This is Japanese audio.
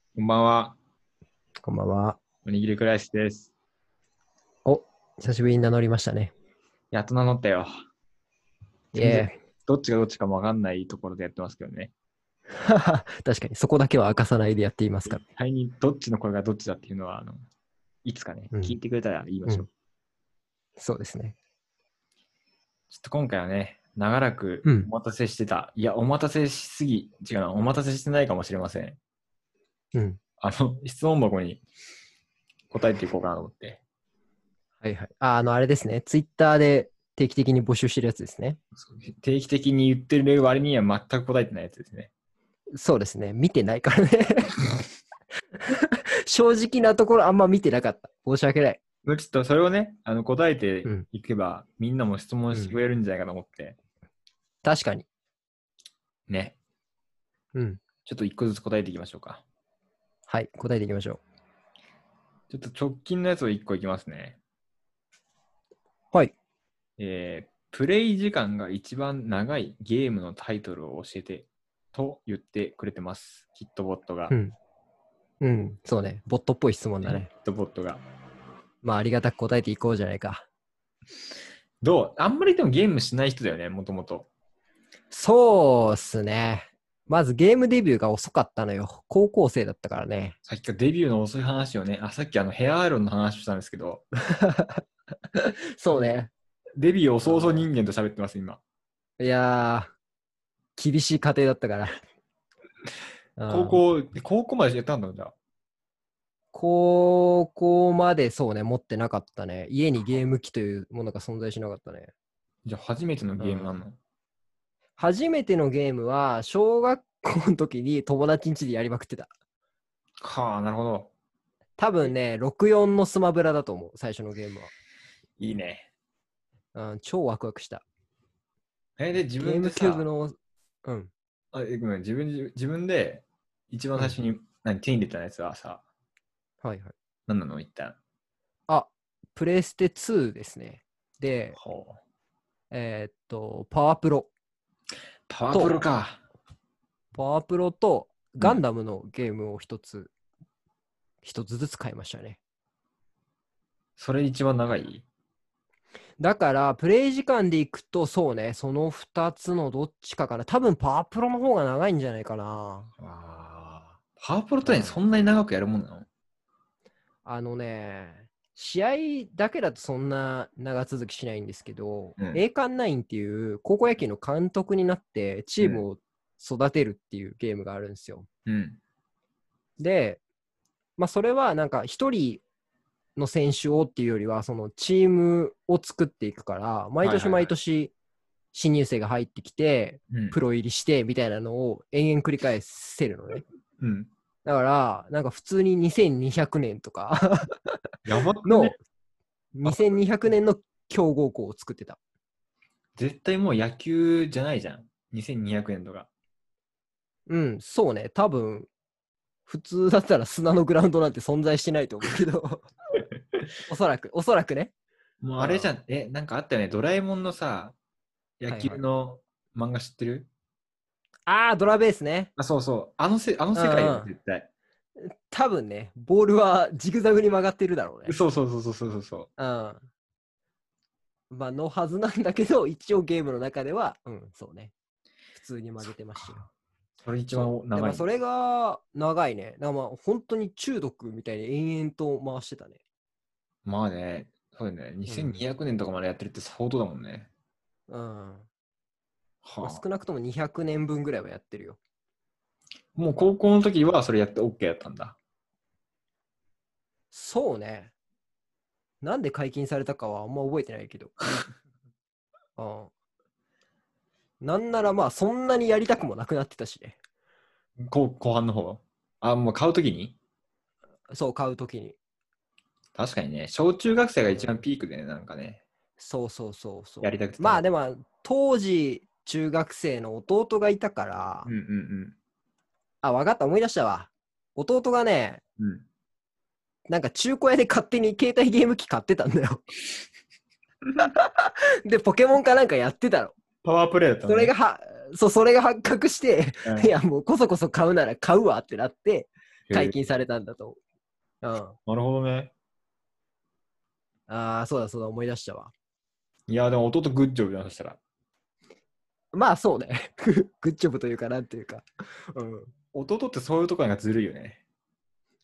こんばんは。こんばんは。おにぎりクライスです。久しぶりに名乗りましたね。やっと名乗ったよ。イエどっちがどっちかもわかんないところでやってますけどね。ー イ。確かに、そこだけは明かさないでやっていますから。絶対にどっちの声がどっちだっていうのは、あのいつかね、うん聞いてくれたら言いましょう。うんそうですね。ちょっと今回はね、長らくうんお待たせしてた。いや、お待たせしすぎ、違うな、お待たせしてないかもしれません。うん。あの、質問箱に答えていこうかなと思って。はいはい。あ、あの、あれですね。ツイッターで定期的に募集してるやつですね。定期的に言ってる割には全く答えてないやつですね。そうですね。見てないからね。 正直なところあんま見てなかった。申し訳ない。ちょっとそれをね、あの答えてうんいけば、みんなも質問してくれるんじゃないかと思って、確かに。ね、うん。ちょっと一個ずつ答えていきましょうか。はい。答えていきましょちょっと直近のやつを一個いきますね。う。はい。えー、プレイ時間が一番長いゲームのタイトルを教えてと言ってくれてます。キットボットが。うん。うん。そうね。ボットっぽい質問だね。キットボットが。まあ、ありがたく答えていこうじゃないか。どうあんまりでもゲームしない人だよね、もともと。そうっすね。まずゲームデビューが遅かったのよ。高校生だったからね。さっきからデビューの遅い話をね、あさっきあのヘアアイロンの話をしたんですけど、そうね。デビュー遅々人間と喋ってます、今。いやー、厳しい家庭だったから。うん高校、高校までやったんだもんじゃあ高校までそうね、持ってなかったね。家にゲーム機というものが存在しなかったね。じゃあ初めてのゲームなの、初めてのゲームは、小学校の時に 友達ん家でやりまくってた。はあ、なるほど。多分ね、64のスマブラだと思う、最初のゲームいいね。は。うん、超ワクワクした。え、で、自ゲ分ーでムさキューブの、うん。あえごめん自分、自分で一番最初に、何手に入れたやつはさ、はいはい。何なの一旦。プレステ2ですね。で、ほうえーっと、パワープロ。パワープロか。パワープロとガンダムのゲームを一つ、一、つずつ買いましたね。それ一番長いだから、プレイ時間でいくと、そうね、その2つのどっちかかな。多分、パワープロの方が長いんじゃないかな。あーパワープロって何そんなに長くやるもんなのあのね、試合だけだとそんな長続きしないんですけど、うん栄冠ナインっていう高校野球の監督になってチームを育てるっていうゲームがあるんですよ。うん。で、まあ、それはなんか一人の選手をっていうよりはそのチームを作っていくから毎はいはいは年い毎年新入生が入ってきてうんプロ入りしてみたいなのを延々繰り返せるのねうん。だからなんか普通に2200年とかやば くねの2200年の強豪校を作ってた絶対もう野球じゃないじゃん。2200円とか。うんそうね多分普通だったら砂のグラウンドなんて存在してないと思うけ どおそらくおそらくねもうあれじゃん。え、なんかあったよね。ドラえもんのさ、野球の漫画知ってる、ああドラベースねあ、そうそう。あのせあの世界うんよう、ん絶対。多分ね、ボールはジグザグに曲がってるだろうね。そうそうそうそうそうそう。うん。まあ、のはずなんだけど、 一応ゲームの中では、うん、そうね。普通に曲げてましたよ。それ一そ番うだか長いらそれが長いね。だからまあ本当に中毒みたいに延々と回してたね。まあね、そうだよね。2200年とかまでやってるって相当だもんね。うん。まはああ少なくとも200年分ぐらいはやってるよ。もう高校の時はそれやって OK だったんだ。そうね。なんで解禁されたかはあんま覚えてないけ ど。うん。なんならまあそんなにやりたくもなくなってたしね。後後半の方あ、もう買う時にそう、買うときに。確かにね、小中学生が一番ピークでね、なんかね。そうそうそうそう。やりたくてまあでも、当時、中学生の弟がいたから、うんうんあ、わかった、思い出したわ。弟がね、うん。うん、なんか中古屋で勝手に携帯ゲーム機買ってたんだよ。 で、ポケモンかなんかやってたの。パワープレイだったそのねれがは、そう、それが発覚して、はいいや、もうこそこそ買うなら買うわってなって、解へ禁されたんだと思う。うん。えなるほどね。ああ、そうだそうだ、思い出したわ。いや、でも弟グッジョブじゃん、そしたら。まあそうね。 グッジョブというか、なんていうか。うん。弟ってそういうとこがずるいよね。